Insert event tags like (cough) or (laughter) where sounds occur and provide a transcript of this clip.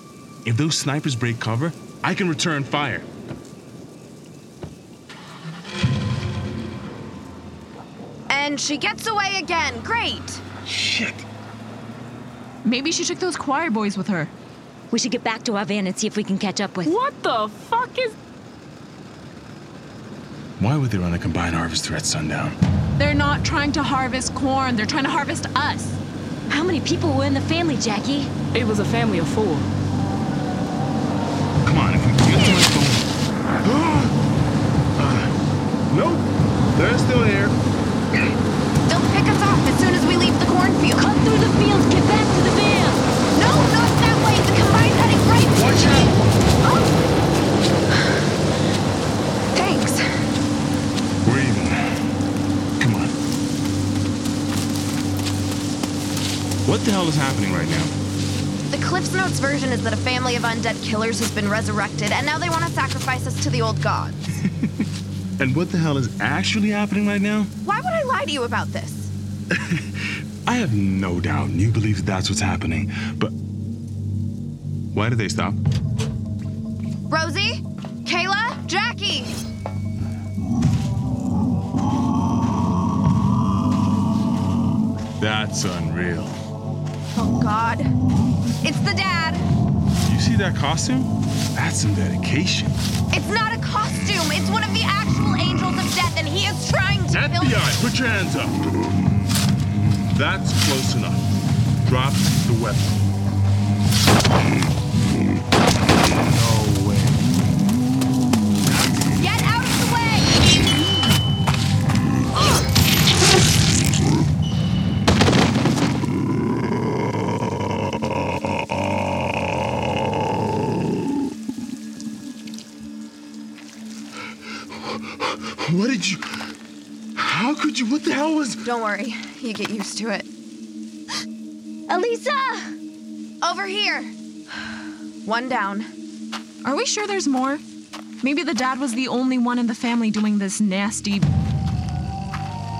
If those snipers break cover, I can return fire. And she gets away again. Great. Shit. Maybe she took those choir boys with her. We should get back to our van and see if we can catch up with. What the fuck is. Why would they run a combined harvester at sundown? They're not trying to harvest corn, they're trying to harvest us. How many people were in the family, Jackie? It was a family of four. Come on, if we can get to my phone. Uh, (gasps) nope, they're still here. They'll pick us off as soon as we leave the cornfield. Cut through the fields, get back to the van. No, not that way. The combine's heading right. Watch out. Oh. Thanks. We're even. Come on. What the hell is happening right now? The Cliffs Notes version is that a family of undead killers has been resurrected, and now they want to sacrifice us to the old gods. And what the hell is actually happening right now? Why would I lie to you about this? I have no doubt you believe that that's what's happening, but. Why did they stop? Rosie, Kayla, Jackie! That's unreal. Oh, God. It's the dad. You see that costume? That's some dedication. It's not a costume. It's one of the actual angels of death, and he is trying to FBI, build. put your hands up. That's close enough. Drop the weapon. No way. Get out of the way! What did you? How could you? What the hell was? Don't worry. You get used to it. Elisa! Over here. One down. Are we sure there's more? Maybe the dad was the only one in the family doing this nasty.